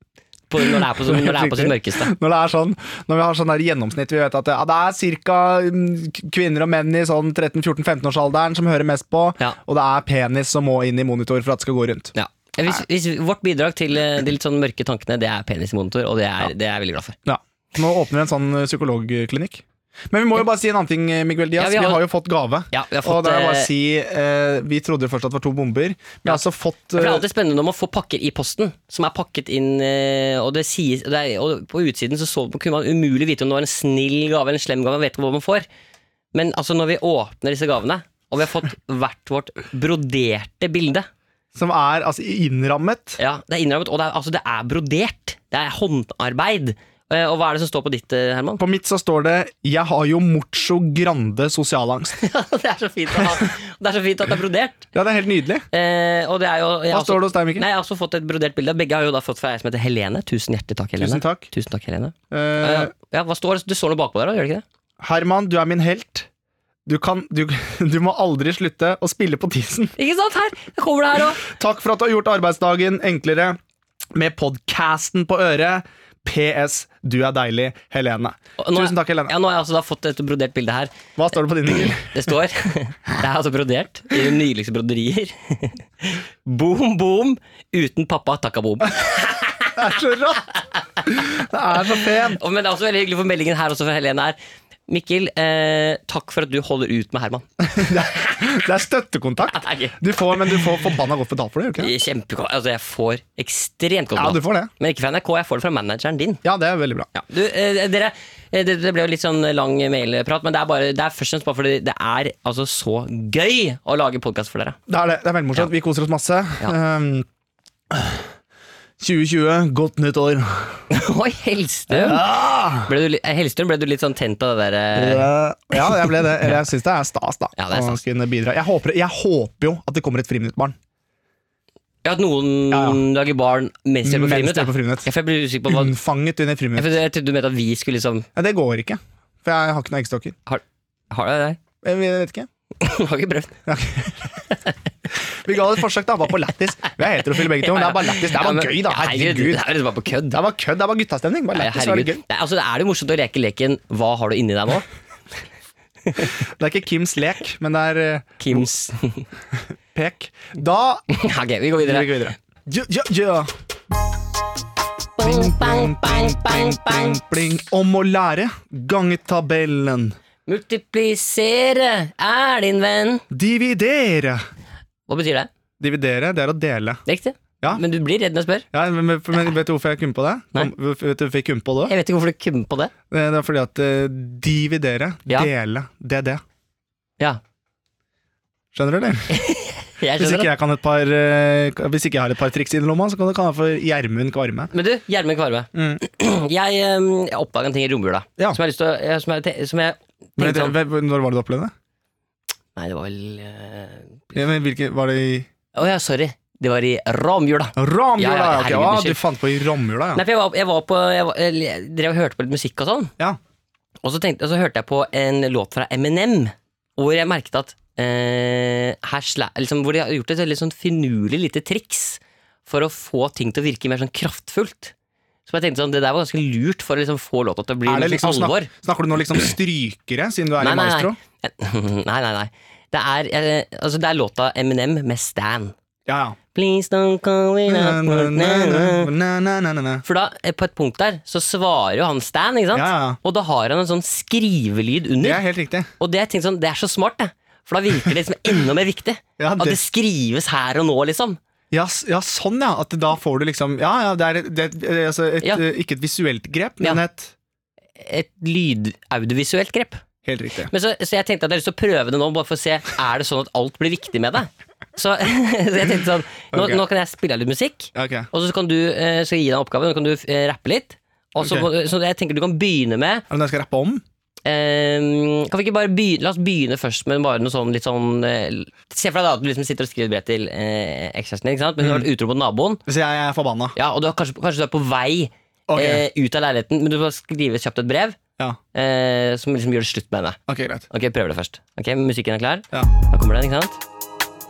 På, når det er på, når det er på sitt mørkeste. Når det er sånn Når vi har sånn der gjennomsnitt Vi vet at det, ja, det er ca. kvinner og menn i sånn 13-14-15-årsalderen som hører mest på, Ja. og det er penis som må inn i monitor for at det skal gå rundt. Ja. Hvis, hvis vårt bidrag til eh, de litt sånn mørke tankene, det er penis i monitor, og det er, det er jeg veldig glad for. Ja. Nå åpner vi en sånn eh, psykologklinikk. Men vi må jo bare si en annen ting, eh, Miguel Ja, Diaz. vi, vi har... har- jo fått gave. Ja, vi har og fått, da er det bare eh, å si eh, Vi trodde jo først at det var to bomber. Vi har altså fått For Det er eh, alltid spennende når man får pakker i posten, som er pakket inn eh, Og, det sies, det er, og på utsiden så, så kunne man umulig vite om det var en snill gave eller en slem gave. Man vet ikke hva man får. Men altså når vi åpner disse gavene, og vi har fått hvert vårt broderte bilde som er altså, innrammet. Ja, Det er innrammet, og det er, altså, det er brodert. Det er håndarbeid. Eh, og hva er det som står på ditt, eh, Herman? På mitt så står det 'Jeg har jo mucho grande sosialangst'. det, er så fint å ha. det er så fint at det er brodert. Ja, det er helt nydelig. Eh, og det er jo jeg har Hva også- står det hos deg, Mikkel? Nei, Jeg har også fått et brodert bilde. Begge har jo da fått fra ei som heter Helene. Tusen hjertelig takk, Helene. Tusen takk. Tusen takk, Helene. Eh, Ja, ja, hva står det? Du står noe bakpå der, da, gjør det ikke det? Herman, du er min helt. Du, kan, du, du må aldri slutte å spille på tisen. Ikke sant? Her jeg kommer det her òg. Takk for at du har gjort arbeidsdagen enklere med podcasten på øret. PS. Du er deilig, Helene. Tusen takk, Helene. Ja, nå har jeg altså da fått et brodert bilde her. Hva står det på din bil? Det står Det er altså brodert i de nydeligste broderier. Boom, boom. Uten pappa, takka boom. Det er så rått! Det er så pent. Og, men det er også veldig hyggelig for meldingen her også fra Helene her. Mikkel, eh, takk for at du holder ut med Herman. Det er, det er støttekontakt. Det er gøy. Du får, men du får forbanna godt betalt for det, gjør du ikke det? Kjempegod. Altså, jeg får ekstremt godt Ja, du mat. får det. Men ikke fra NRK, jeg får det fra manageren din. Ja, det er veldig bra. Du, eh, dere, eh, det, det ble jo litt sånn lang mailprat, men det er, bare, det er først og fremst bare fordi det er altså så gøy å lage podkast for dere. Det er det. Det er veldig morsomt. Vi koser oss masse. Um, 2020, godt nytt år. Oi, Hellstrøm! Ble du, li- eh, Hellstrøm, ble du litt sånn tent av det der eh, Ja, jeg ble det. Eller jeg syns det er stas, da. Ja, det er å stas. kunne bidra. Jeg håper, jeg håper jo at det kommer et friminuttbarn. ja, At noen Eh, Ja, ja. lager barn mens de er på Mens friminutt? de er på ja. friminutt. Mm. Ja, for jeg blir usikker på hva jeg, Unnfanget under friminutt. jeg trodde du mente at vi skulle liksom Ja, det går ikke. For jeg har ikke noen eggstokker. Har du det? Jeg vet ikke. Har ikke prøvd. Vi ga det et forsøk, da. Bare på lættis. Vi er heterofile begge to. Men det er bare lættis. Det er Ja, men- bare gøy, da. ja, Herregud. Det er liksom bare på kødd. Det er bare kødd. Det er bare guttastemning. Bare Ja, lættis, så er herregud. det gøy. Det er, altså, det er jo morsomt å leke leken 'hva har du inni deg nå'? Det er ikke Kims lek, men det er eh, Kims pek. Da Ja, Ok, vi går Vi videre. går videre. Ja, ja, ja. Bling, bling, bling, bling, bling, bling. Om å lære gangetabellen. Multiplisere er din venn. Dividere. Hva betyr det? Dividere, det er å dele. Riktig? Ja. Men du blir redd når jeg spør. Ja, men, men, men Vet du hvorfor jeg kunne på det? Nei. Om- Vet du hvorfor jeg kunne på det? Jeg vet ikke hvorfor du kom på det. Det det er fordi at eh, dividere, Ja. dele, det er det. Ja, Skjønner du, eller? jeg Hvis skjønner ikke det. jeg, kan et par, eh, hvis ikke jeg har et par triks i lomma, så kan du kalle meg for Gjermund Kvarme. Men du, Gjermund Kvarme. Mm. Jeg, em, jeg oppdaga en ting i romjula Ja. som jeg har lyst til å eh, Som jeg, te- som jeg Men, tenkte sånn det- hva- når var det du opplevde det? Nei, det var vel eh, Ja, men hvilke, var det i Å ja, sorry. Det var i romjula. ramjula? Ja, ja, Ja, ok. herregud, Ah, unnskyld. du fant på i ramjula, ja. Nei, for jeg var, jeg var på Jeg, var, eh, jeg drev og hørte på litt musikk og sånn. Ja. Og så, tenkte, og så hørte jeg på en låt fra Eminem, hvor jeg merket at eh, her sla, liksom, Hvor de har gjort et veldig sånn finurlig lite triks for å få ting til å virke mer sånn kraftfullt. Så jeg tenkte sånn, Det der var ganske lurt for å liksom få låta til å bli Er det mer liksom sånn snak, alvor. snakker du nå liksom strykere, siden du er Nei, nei, i maestro? nei, nei. nei. Det, er, eh, altså, det er låta Eminem med Stan. Ja, ja. Please don't call me Na, up. na, na, na, na, na, na, na. For da, eh, på et punkt der, så svarer jo han Stan, ikke sant? Ja, ja. Og da har han en sånn skrivelyd Det under. er helt riktig. Og det, er ting sånn, det er så smart, det. For da virker det liksom enda mer viktig. Ja, At det- det skrives her og nå, liksom. Ja, s- ja, sånn ja. At da får du liksom Ja, ja, det er, et- det, er et- altså et, Ja. eh, ikke et visuelt grep, men Ja. et Et lydaudivisuelt grep. Helt riktig. Men så, så jeg tenkte at jeg har lyst til å prøve det nå, bare for å se er det sånn at alt blir viktig med det. Så, så jeg tenkte sånn, nå, Ok. nå kan jeg spille av litt musikk, Ok. og så kan du eh, så gi deg en oppgave, og så kan du eh, rappe litt. Og så, Ok. må- så jeg tenker du kan begynne med Er det noe jeg skal rappe om? Ehm, kan vi ikke bare begynne, La oss begynne først med bare noe sånn litt sånn eh, Se for deg da at du liksom sitter og skriver et brev til eh, ekskjæresten din, ikke sant? men du Mm. har vært utro mot naboen. Hvis jeg er forbanna. Ja, og du har, kanskje, kanskje du er på vei Ok. eh, ut av leiligheten, men du må skrive kjapt et brev Ja. eh, som liksom gjør det slutt med henne. Ok, greit. Ok, Prøver det først. Ok, Musikken er klar? Ja. Da kommer den, ikke sant?